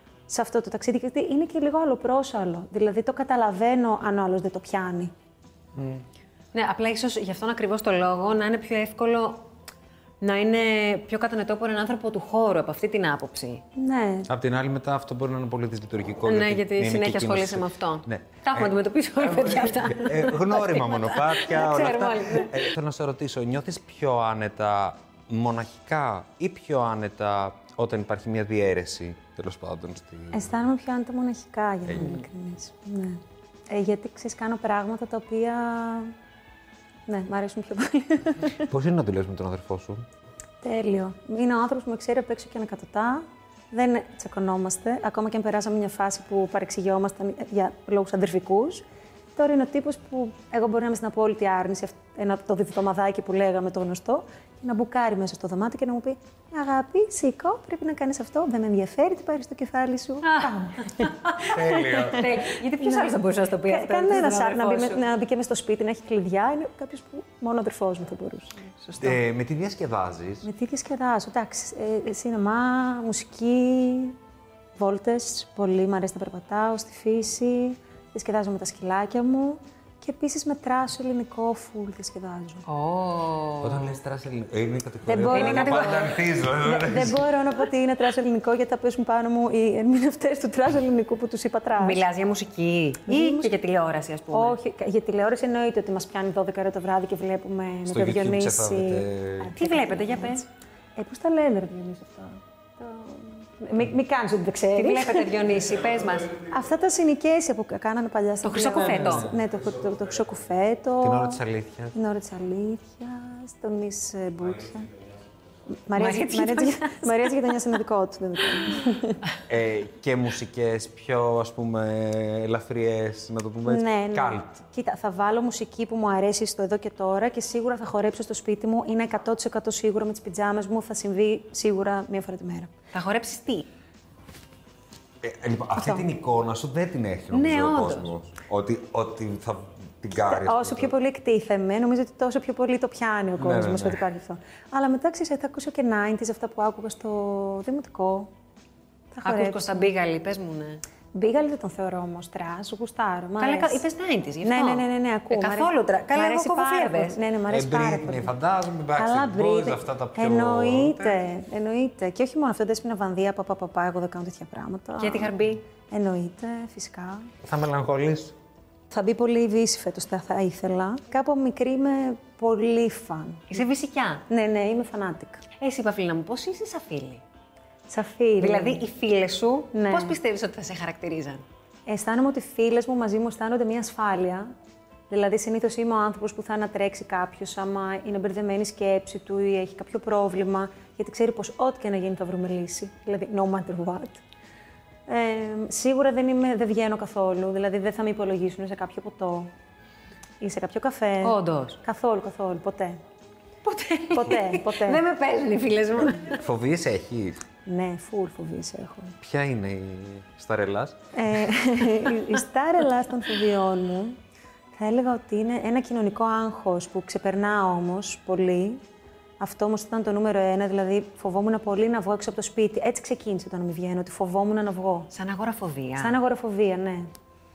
σε αυτό το ταξίδι, γιατί είναι και λίγο αλλοπρόσαλο. Δηλαδή, το καταλαβαίνω αν ο άλλο δεν το πιάνει. Ναι, απλά ίσω γι' αυτόν ακριβώ το λόγο να είναι πιο εύκολο να είναι πιο κατανοητό από έναν άνθρωπο του χώρου από αυτή την άποψη. Ναι, Απ' την άλλη, μετά αυτό μπορεί να είναι πολύ δυσλειτουργικό. Ναι, γιατί είναι και συνέχεια εκείνος- ασχολείσαι με αυτό. Ναι. Τα έχουμε αντιμετωπίσει όλα, παιδιά, αυτά. Ε, γνώριμα μονοπάτια, όλα ξέρουμε αυτά. όλοι, ναι. Ε, θέλω να σε ρωτήσω, νιώθεις πιο άνετα μοναχικά ή πιο άνετα όταν υπάρχει μια διαίρεση, τέλος πάντων, στη... Αισθάνομαι πιο άνετα μοναχικά, για να είμαι ειλικρινής. Ναι. Ε, γιατί ξέρει, κάνω πράγματα τα οποία. Ναι, μου αρέσουν πιο πολύ. Πώς είναι να δουλεύεις με τον αδερφό σου? Τέλειο. Είναι ο άνθρωπο που με ξέρει απ' έξω και ανακατοτά. Δεν τσακωνόμαστε. Ακόμα και αν περάσαμε μια φάση που παρεξηγιόμασταν για λόγου αντρεφικού. Τώρα είναι ο τύπο που εγώ μπορεί να είμαι στην απόλυτη άρνηση, αυ- ένα, το διδυτομαδάκι που λέγαμε το γνωστό, και να μπουκάρει μέσα στο δωμάτιο και να μου πει Αγάπη, σήκω, πρέπει να κάνει αυτό. Δεν με ενδιαφέρει, τι πάρει στο κεφάλι σου. Πάμε. Ε, Ναι, γιατί ποιο άλλο θα μπορούσε να το πει Κα- αυτό. Κανένα εκτός άλλο του να, μπει αδερφού με- σου. να μπει και με στο σπίτι, να έχει κλειδιά. Είναι κάποιο που μόνο ο αδερφό μου θα μπορούσε. Ε, με τι διασκεδάζει. Με τι διασκεδάζω, εντάξει. Ε, σινεμά, μουσική, βόλτε. Πολύ μου αρέσει να περπατάω στη φύση. Διασκεδάζω με τα σκυλάκια μου. Και επίση μετράσω ελληνικό φουλ διασκεδάζω. Ω. Όταν λες τρας ελληνικό, Ε, είναι η κατηγορία Δεν που μπορώ θέλω να πάω το- αντανθίζω, ε, Δε- Ναι, Δεν μπορώ να πω ότι είναι τρας ελληνικό γιατί θα πέσουν πάνω μου οι ερμηνευτέ του τρας ελληνικού που του είπα τρας. Μιλά για μουσική ή και για τηλεόραση, α πούμε. Όχι, κα- για τηλεόραση εννοείται ότι μα πιάνει 12 ώρα το βράδυ και βλέπουμε Στο με YouTube το Διονύση. ψεφάζεται. Α, Τι βλέπετε, για πε. Ε, πώ τα λένε, ρε Διονύση αυτά. Το... Μην μη κάνεις ότι δεν Τι ξέρει. βλέπετε, Διονύση, πε μα. Αυτά τα συνοικέσια που κάνανε παλιά στην Το χρυσό τηλεόραση. κουφέτο. Ναι, το, το, το, χρυσό κουφέτο. Την ώρα της αλήθειας. Την ώρα τη αλήθεια. Τον Μισ ε, Μπούτσια. Μαρία Μαρία της της Γειτονιάς. Γειτονιάς. Μαρία τη γειτονιά είναι δικό του. δεν το κάνω. Ε, και μουσικές πιο, ας πούμε, ελαφριές, να το πούμε έτσι, ναι, ναι. cult. Κοίτα, θα βάλω μουσική που μου αρέσει στο εδώ και τώρα και σίγουρα θα χορέψω στο σπίτι μου. Είναι 100% σίγουρα με τι πιτζάμε μου. Θα συμβεί σίγουρα μία φορά τη μέρα. Θα χορέψει τι. Ε, λοιπόν, αυτή την εικόνα σου δεν την έχει Ναι, νομίζω ο όντως. κόσμο. Ότι, ότι θα την κάνει. ας Ε, Όσο πούμε. πιο πολύ εκτίθεμαι, νομίζω ότι τόσο πιο πολύ το πιάνει ο κόσμο ναι, ναι. ότι υπάρχει αυτό. Αλλά μετά ξέρει, θα ακούσω και 90s, αυτά που άκουγα στο δημοτικό. Θα Ακού χορέψω. Κωνσταντίγαλη, πε μου, ναι. Μπίγαλ δεν τον θεωρώ όμω τραν, γουστάρω. μ' Καλά, αρέσει. είπε 90s, γι' Ναι, αυτό. ναι, ναι, ναι, ναι, ακούω. Ε, μ' αρέσει. καθόλου τρα- Καλά, Μ' εγώ αρέσει πάρα κοβοφιέρβες. πολύ. Ναι, ναι, μου Ε, αρέσει πάρα Britney, πολύ. φαντάζομαι, Backstreet Boys, Britney. αυτά τα πιο... Εννοείται, εννοείται. Και όχι μόνο αυτό, Ντέσπινα Βανδία, παπα, παπα, εγώ δεν κάνω τέτοια πράγματα. Και τη χαρμπή. Εννοείται, φυσικά. Θα μελαγχολείς. Θα μπει πολύ βύση φέτος, θα, θα ήθελα. Κάπου μικρή είμαι πολύ φαν. Είσαι βυσικιά. Ε, Ναι, ναι, είμαι φανάτικ. Εσύ είπα φίλη μου, πώ είσαι σαν φίλη. Σαφή. Δηλαδή, οι φίλε σου, Ναι. πώ πιστεύει ότι θα σε χαρακτηρίζαν. Αισθάνομαι ότι οι φίλε μου μαζί μου αισθάνονται μια ασφάλεια. Δηλαδή, συνήθω είμαι ο άνθρωπο που θα ανατρέξει κάποιο άμα είναι μπερδεμένη η σκέψη του ή έχει κάποιο πρόβλημα, γιατί ξέρει πω ό,τι και να γίνει θα βρούμε λύση. Δηλαδή, no matter what. Ε, σίγουρα δεν, είμαι, δεν βγαίνω καθόλου. Δηλαδή, δεν θα με υπολογίσουν σε κάποιο ποτό ή σε κάποιο καφέ. Όντως. Καθόλου, καθόλου. Ποτέ. Ποτέ. Ποτέ, ποτέ. Δεν με παίζουν οι φίλε μου. Φοβίες έχει. Ναι, φουλ φοβής έχω. Ποια είναι η σταρελάς. Ε, η- η Star Ελλάς των φοβιών μου θα έλεγα ότι είναι ένα κοινωνικό άγχος που ξεπερνά όμως πολύ. Αυτό όμως ήταν το νούμερο ένα, δηλαδή φοβόμουν πολύ να βγω έξω από το σπίτι. Έτσι ξεκίνησε το να μην βγαίνω, ότι φοβόμουν να βγω. Σαν αγοραφοβία. Σαν αγοραφοβία, ναι.